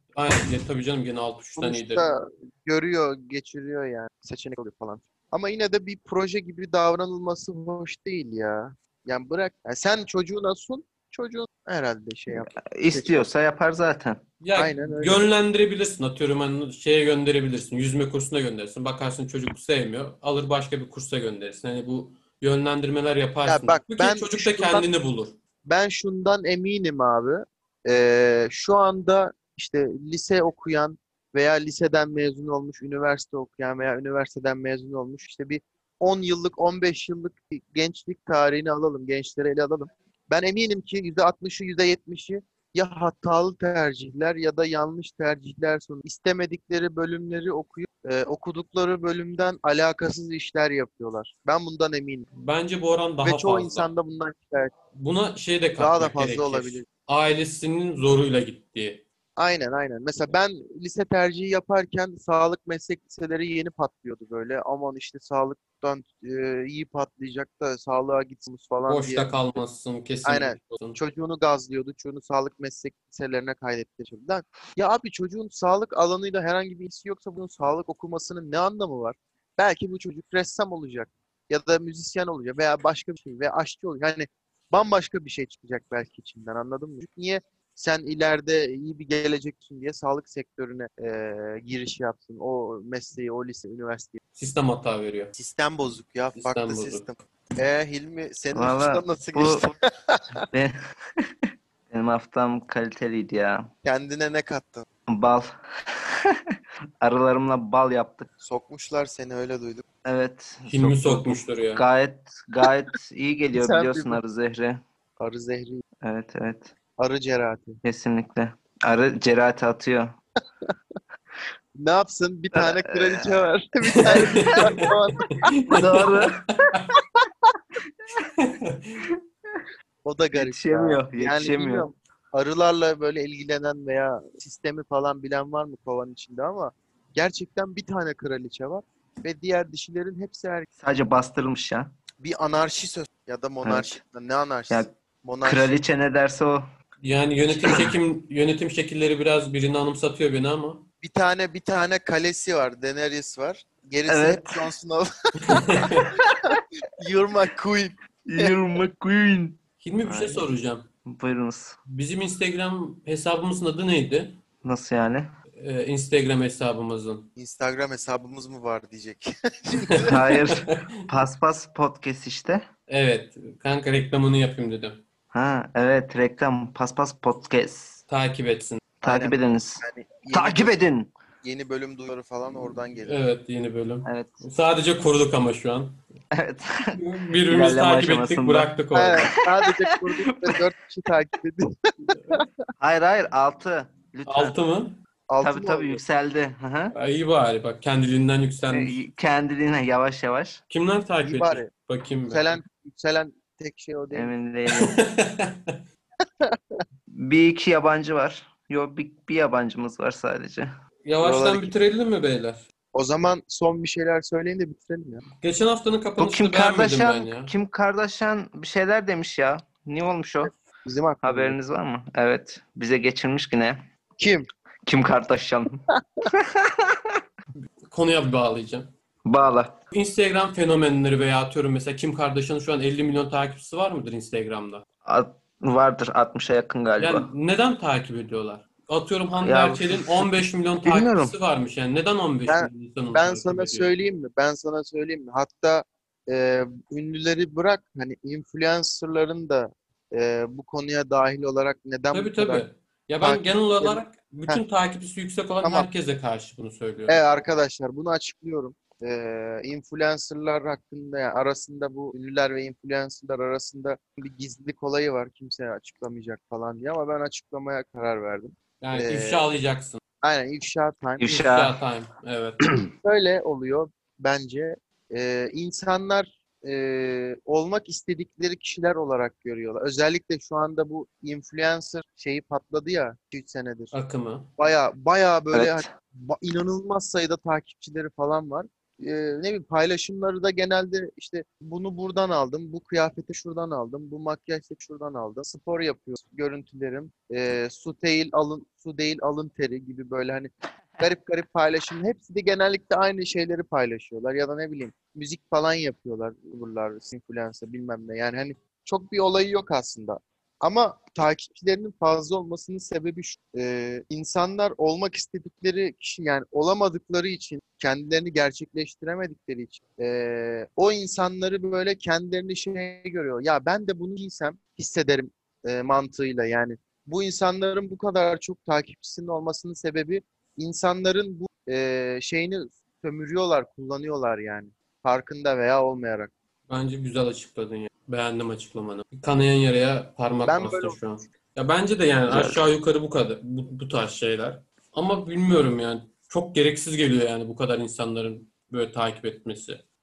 aynen ya tabii canım gene alt uçtan iyidir. sonuçta görüyor, geçiriyor yani seçenek oluyor falan. Ama yine de bir proje gibi davranılması hoş değil ya. Yani bırak. yani sen çocuğuna sun, çocuğun herhalde şey yap. İstiyorsa yapar zaten. Ya Aynen öyle. yönlendirebilirsin. Atıyorum hani şeye gönderebilirsin. Yüzme kursuna gönderirsin. Bakarsın çocuk sevmiyor. Alır başka bir kursa gönderirsin. Hani bu yönlendirmeler yaparsın. bak, Çünkü ben çocuk da şundan- kendini bulur. ben şundan eminim abi. Ee, şu anda işte lise okuyan veya liseden mezun olmuş, üniversite okuyan veya üniversiteden mezun olmuş işte bir 10 yıllık, 15 yıllık bir gençlik tarihini alalım, gençleri ele alalım. Ben eminim ki %60'ı, %70'i ya hatalı tercihler ya da yanlış tercihler sonucu istemedikleri bölümleri okuyup e, okudukları bölümden alakasız işler yapıyorlar. Ben bundan eminim. Bence bu oran daha Ve çoğu fazla. insanda bundan şikayet. Buna şey de Daha da katmak fazla gerekir. olabilir. Ailesinin zoruyla gittiği. Aynen aynen. Mesela ben lise tercihi yaparken sağlık meslek liseleri yeni patlıyordu böyle. Aman işte sağlıktan e, iyi patlayacak da sağlığa gitsiniz falan diye. Boşta kalmazsın kesin. Aynen. olsun. Çocuğunu gazlıyordu. Çocuğunu sağlık meslek liselerine kaydettirdi. Lan ya abi çocuğun sağlık alanıyla herhangi bir ilgisi yoksa bunun sağlık okumasının ne anlamı var? Belki bu çocuk ressam olacak ya da müzisyen olacak veya başka bir şey veya aşçı olacak. Hani bambaşka bir şey çıkacak belki içinden anladın mı? Çünkü Niye sen ileride iyi bir gelecek için diye sağlık sektörüne eee, giriş yapsın. O mesleği, o lise, üniversiteyi. Sistem hata veriyor. Sistem bozuk ya. Sistem farklı bozuk. sistem. E Hilmi senin Valla uçtan nasıl bu- geçti? Ve- Benim haftam kaliteliydi ya. Kendine ne kattın? Bal. Arılarımla bal yaptık. Sokmuşlar seni öyle duydum. Evet. Hilmi çok- sokmuştur ya. Gayet gayet iyi geliyor Sen biliyorsun duydun. arı zehri. Arı zehri, Evet evet. arı cerahati. Kesinlikle. Arı cerahati atıyor. Ne yapsın? Bir tane kraliçe var. Bir tane kraliçe var. Doğru. O da garip ya. Yetişemiyor, Yani yetişemiyor. bilmiyorum. arılarla böyle ilgilenen veya sistemi falan bilen var mı kovanın içinde ama gerçekten bir tane kraliçe var ve diğer dişilerin hepsi erkek. Sadece bastırılmış ya. Bir anarşi söz ya da monarşi. Ne anarşisi? Ya, monarşi. Kraliçe ne derse o. Yani yönetim şekim yönetim şekilleri biraz birini anımsatıyor beni ama. Bir tane bir tane kalesi var. Daenerys var. Gerisi Evet. hep Jon Snow. You're my queen. You're my queen. Hilmi bir şey Aynen. soracağım. Buyurunuz. Bizim Instagram hesabımızın adı neydi? Nasıl yani? Ee, Instagram hesabımızın. Instagram hesabımız mı var diyecek. Hayır. Paspas podcast işte. Evet. Kanka reklamını yapayım dedim. Ha evet reklam. Paspas podcast. Takip etsin. Takip Aynen. ediniz. Yani yeni, Takip edin. yeni bölüm duyuru falan oradan geliyor. Evet yeni bölüm. Evet. Sadece koruduk ama şu an. Evet. Birbirimizi İlerleme takip ettik aşamasında. bıraktık orada. Evet, sadece kurduk ve dört kişi takip ediyor. Hayır hayır 6. Lütfen. Altı mı? Altı Tabii mı tabii oluyor? yükseldi. Hı hı. Ay, iyi bari bak kendiliğinden yükselmiş. E, Kendiliğine yavaş yavaş. Kimler takip İyi ediyor? şey. bari. Bakayım ben. Yükselen, yükselen tek şey o değil. Emin değilim. bir iki yabancı var. Yok bir, bir yabancımız var sadece. Yavaştan Buraları- bitirelim mi beyler? O zaman son bir şeyler söyleyin de bitirelim ya. Geçen haftanın Bu kapanışını Kim beğenmedim ben Kardashian, ya. Kim Kardashian bir şeyler demiş ya. Ne olmuş o? Bizim hakkımız. Haberiniz var mı? Evet. Bize geçirmiş yine. Kim? Kim Kardashian. Konuya bağlayacağım. Bağla. Instagram fenomenleri veya atıyorum mesela Kim Kardashian'ın şu an 50 milyon takipçisi var mıdır Instagram'da? At- vardır 60'a yakın galiba. Yani neden takip ediyorlar? Atıyorum Hande Ya- Erçel'in 15 milyon Bilmiyorum. takipçisi varmış yani. Neden 15 Ben- milyon insanın Ben takip sana ediyor? söyleyeyim mi? Ben sana söyleyeyim mi? Hatta e, ünlüleri bırak hani influencerların da e, bu konuya dahil olarak neden Tabii bu kadar tabii. Ya ben takip genel olarak bütün takipçisi yüksek olan Tamam. herkese karşı bunu söylüyorum. Evet E, arkadaşlar bunu açıklıyorum. Ee, influencerlar hakkında yani arasında bu ünlüler ve influencerlar arasında bir gizlilik olayı var. Kimse açıklamayacak falan diye ama ben açıklamaya karar verdim. Yani Ee, ifşa alacaksın. Aynen ifşa time. İfşa. İfşa time. Evet. Şöyle oluyor bence. Ee, insanlar e, olmak istedikleri kişiler olarak görüyorlar. Özellikle şu anda bu influencer şeyi patladı ya 3 senedir. Akımı. Baya baya böyle Evet. hani ba- inanılmaz sayıda takipçileri falan var. Ee, ne bileyim paylaşımları da genelde işte bunu buradan aldım, bu kıyafeti şuradan aldım, bu makyajı şuradan aldım. Spor yapıyorum, görüntülerim, ee, su değil alın su değil alın teri gibi böyle hani garip garip paylaşım. Hepsi de genellikle aynı şeyleri paylaşıyorlar ya da ne bileyim müzik falan yapıyorlar buralar, influencer bilmem ne. Yani hani çok bir olayı yok aslında. Ama takipçilerinin fazla olmasının sebebi şu. Ee, insanlar olmak istedikleri kişi yani olamadıkları için kendilerini gerçekleştiremedikleri için ee, o insanları böyle kendilerini şey görüyor. Ya ben de bunu giysem hissederim ee, mantığıyla yani. Bu insanların bu kadar çok takipçisinin olmasının sebebi insanların bu ee, şeyini sömürüyorlar, kullanıyorlar yani. Farkında veya olmayarak. Bence güzel açıkladın ya. Beğendim açıklamanı. Kanayan yaraya parmak Ben bastı böyle şu an. Ya bence de yani Güzel. aşağı yukarı bu kadar bu, bu tarz şeyler. Ama bilmiyorum yani çok gereksiz geliyor yani bu kadar insanların böyle takip etmesi.